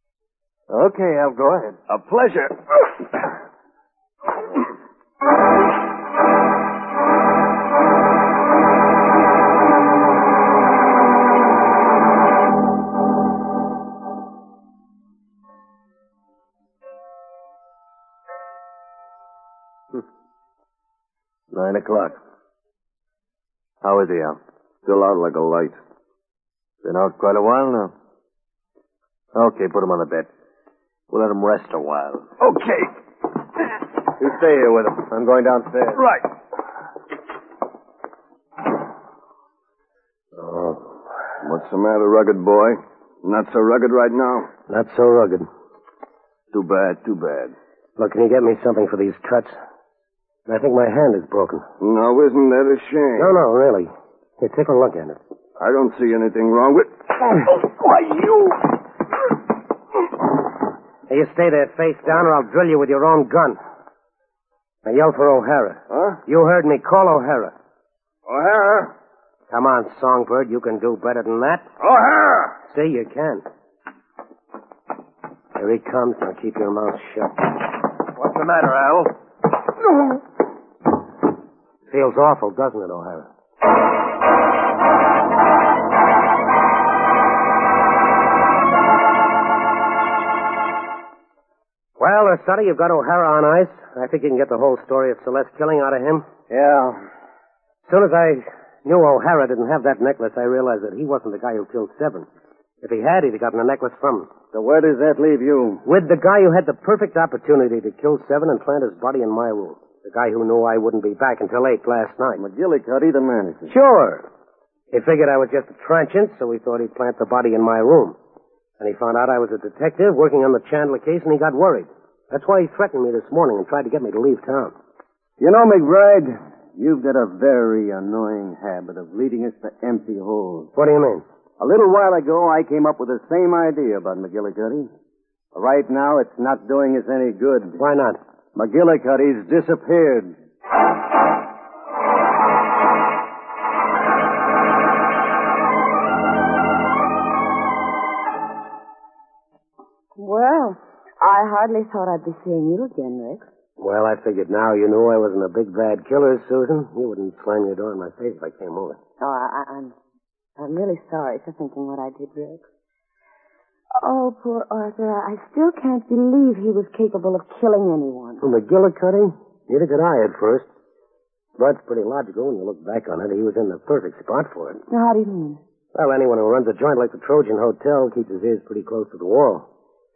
Okay, Al, go ahead. A pleasure. Nine o'clock. How is he out? Still out like a light. Been out quite a while now. Okay, put him on the bed. We'll let him rest a while. Okay. You stay here with him. I'm going downstairs. Right. Oh. What's the matter, rugged boy? Not so rugged right now. Not so rugged. Too bad, too bad. Look, can you get me something for these cuts? I think my hand is broken. Now, isn't that a shame? No, no, really. Here, take a look at it. I don't see anything wrong with. Why, you. Hey, you stay there face down, or I'll drill you with your own gun. Now yell for O'Hara. Huh? You heard me. Call O'Hara. O'Hara! Come on, Songbird. You can do better than that. O'Hara! See, you can. Here he comes. Now keep your mouth shut. What's the matter, Al? Feels awful, doesn't it, O'Hara? Well, Rosati, you've got O'Hara on ice. I think you can get the whole story of Celeste's killing out of him. Yeah. As soon as I knew O'Hara didn't have that necklace, I realized that he wasn't the guy who killed Seven. If he had, he'd have gotten the necklace from him. So where does that leave you? With the guy who had the perfect opportunity to kill Seven and plant his body in my room. The guy who knew I wouldn't be back until late last night. McGillicuddy, the manager. Sure. He figured I was just a transient, so he thought he'd plant the body in my room. And he found out I was a detective working on the Chandler case, and he got worried. That's why he threatened me this morning and tried to get me to leave town. You know, McBride, you've got a very annoying habit of leading us to empty holes. What do you mean? A little while ago, I came up with the same idea about McGillicuddy. Right now, it's not doing us any good. Why not? McGillicuddy's disappeared. Well, I hardly thought I'd be seeing you again, Rick. Well, I figured now you knew I wasn't a big bad killer, Susan. You wouldn't slam your door in my face if I came over. Oh, I, I- I'm, I'm really sorry for thinking what I did, Rick. Oh, poor Arthur. I still can't believe he was capable of killing anyone. Well, McGillicuddy? Neither could I at first. But it's pretty logical when you look back on it. He was in the perfect spot for it. Now, how do you mean? Well, anyone who runs a joint like the Trojan Hotel keeps his ears pretty close to the wall.